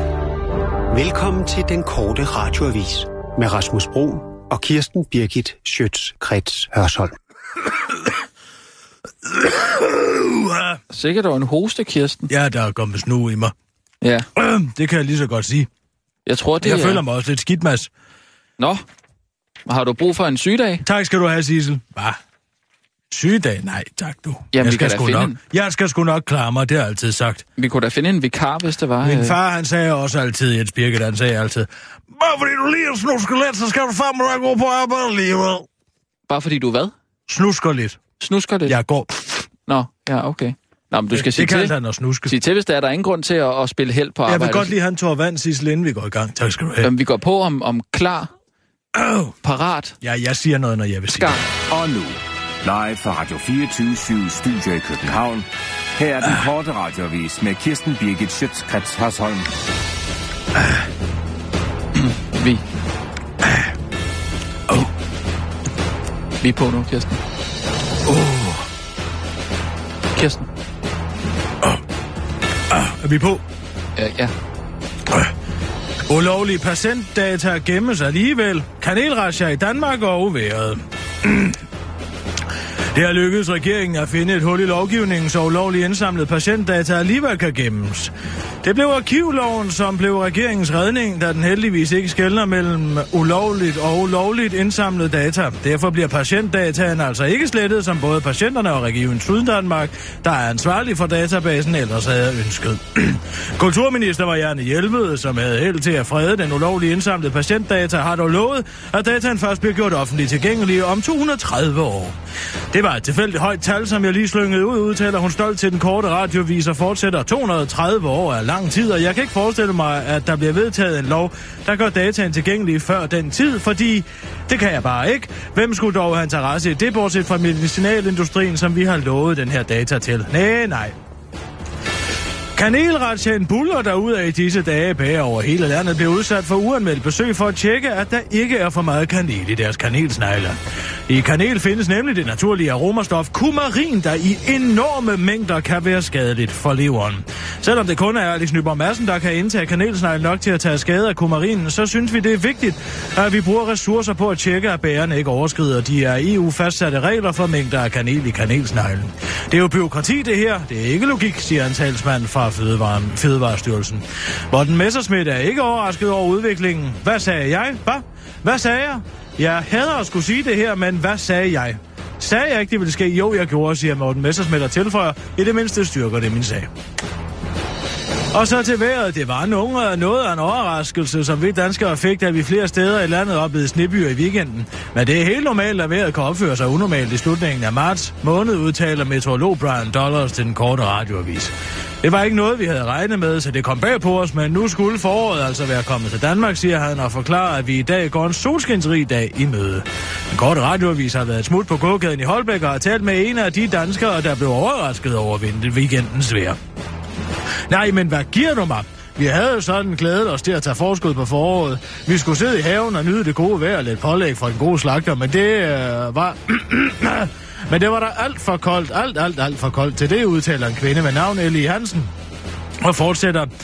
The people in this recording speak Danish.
Velkommen til den korte radioavis med Rasmus Bro og Kirsten Birgit Schøtz-Krets Hørsholm. Uha. Sikkert over en hoste, Kirsten. Ja, der er kommet snu i mig. Øhm, Ja, Det kan jeg lige så godt sige. jeg tror, det Jeg er... føler mig også lidt skidt, Mads. Nå, har du brug for en sygedag? Tak skal du have, Sissel. Hvad? Sygedag? Nej, tak du. jeg, vi skal kan da sgu finde nok, en. jeg skal sgu nok klare mig, det har jeg altid sagt. Vi kunne da finde en vikar, hvis det var... Min øh, far, han sagde også altid, Jens Birgit, han sagde altid, bare fordi du lige snusker lidt, så skal du fandme nok gå på arbejde alligevel. Bare fordi du hvad? Snusker lidt. Snusker det? Jeg går. Nå, ja, okay. Nå, men du skal sige det kan til. han at snuske. Sige til, hvis der er der er ingen grund til at, at spille held på Jeg arbejde. Øhm. vil godt lige have en tår vand, Sissel, inden vi går i gang. Tak skal du have. Jamen, vi går på om, om klar, parat, Ja, jeg siger noget, når jeg vil sige skar. det. Og nu, live fra Radio 24 Studio i København. Her er den Ah. korte radiovis med Kirsten Birgit Schøtzgrads Hasholm. Vi. Vi er på nu, Kirsten. Kirsten. Er vi på? Ja, øh, ja. Ulovlige patientdata gemmes alligevel. Kanelrasja i Danmark og uværet. Det har lykkedes regeringen at finde et hul i lovgivningen, så ulovligt indsamlet patientdata alligevel kan gemmes. Det blev arkivloven, som blev regeringens redning, da den heldigvis ikke skældner mellem ulovligt og ulovligt indsamlet data. Derfor bliver patientdataen altså ikke slettet, som både patienterne og Region Syddanmark, der er ansvarlig for databasen, ellers havde ønsket. Kulturminister var Janne Hjelved, som havde held til at frede den ulovlige indsamlede patientdata, har dog lovet, at dataen først bliver gjort offentligt tilgængelige om 230 år. Det var et tilfældigt højt tal, som jeg lige slyngede ud, udtaler hun stolt til den korte radiovis og fortsætter. 230 år er lang tid, og jeg kan ikke forestille mig, at der bliver vedtaget en lov, der gør dataen tilgængelig før den tid, fordi det kan jeg bare ikke. Hvem skulle dog have interesse i det, bortset fra medicinalindustrien, som vi har lovet den her data til? Nej, nej. Kanelretsjen buller derudad i disse dage bager over hele landet bliver udsat for uanmeldt besøg for at tjekke, at der ikke er for meget kanel i deres kanelsnegler. I kanel findes nemlig det naturlige aromastof kumarin, der i enorme mængder kan være skadeligt for leveren. Selvom det kun er Alex Nyborg Madsen, der kan indtage kanelsnegl nok til at tage skade af kumarinen, så synes vi, det er vigtigt, at vi bruger ressourcer på at tjekke, at bagerne ikke overskrider de af EU fastsatte regler for mængder af kanel i kanelsneglen. Det er jo byråkrati, det her. Det er ikke logik, siger en talsmand fra Fødevare, Fødevarestyrelsen. Morten Messersmith er ikke overrasket over udviklingen. Hvad sagde jeg? Hvad? Hvad sagde jeg? Jeg hader at skulle sige det her, men hvad sagde jeg? Sagde jeg ikke, det ville ske? Jo, jeg gjorde, siger Morten Messersmith og tilføjer. I det mindste styrker det min sag. Og så til vejret. Det var nogen, øh, noget af en overraskelse, som vi danskere fik, da vi flere steder i landet oplevede snebyer i weekenden. Men det er helt normalt, at vejret kan opføre sig unormalt i slutningen af marts måned, udtaler meteorolog Brian Dollars til den korte radioavis. Det var ikke noget, vi havde regnet med, så det kom bag på os, men nu skulle foråret altså være kommet til Danmark, siger han og forklarer, at vi i dag går en solskinsrig dag i møde. Den korte radioavis har været et smut på gågaden i Holbæk og har talt med en af de danskere, der blev overrasket over vind- weekendens vejr. Nej, men hvad giver du mig? Vi havde jo sådan glædet os til at tage forskud på foråret. Vi skulle sidde i haven og nyde det gode vejr og lidt pålæg fra den gode slagter, men det øh, var... men det var der alt for koldt, alt, alt, alt for koldt til det, udtaler en kvinde med navn Ellie Hansen. Og fortsætter.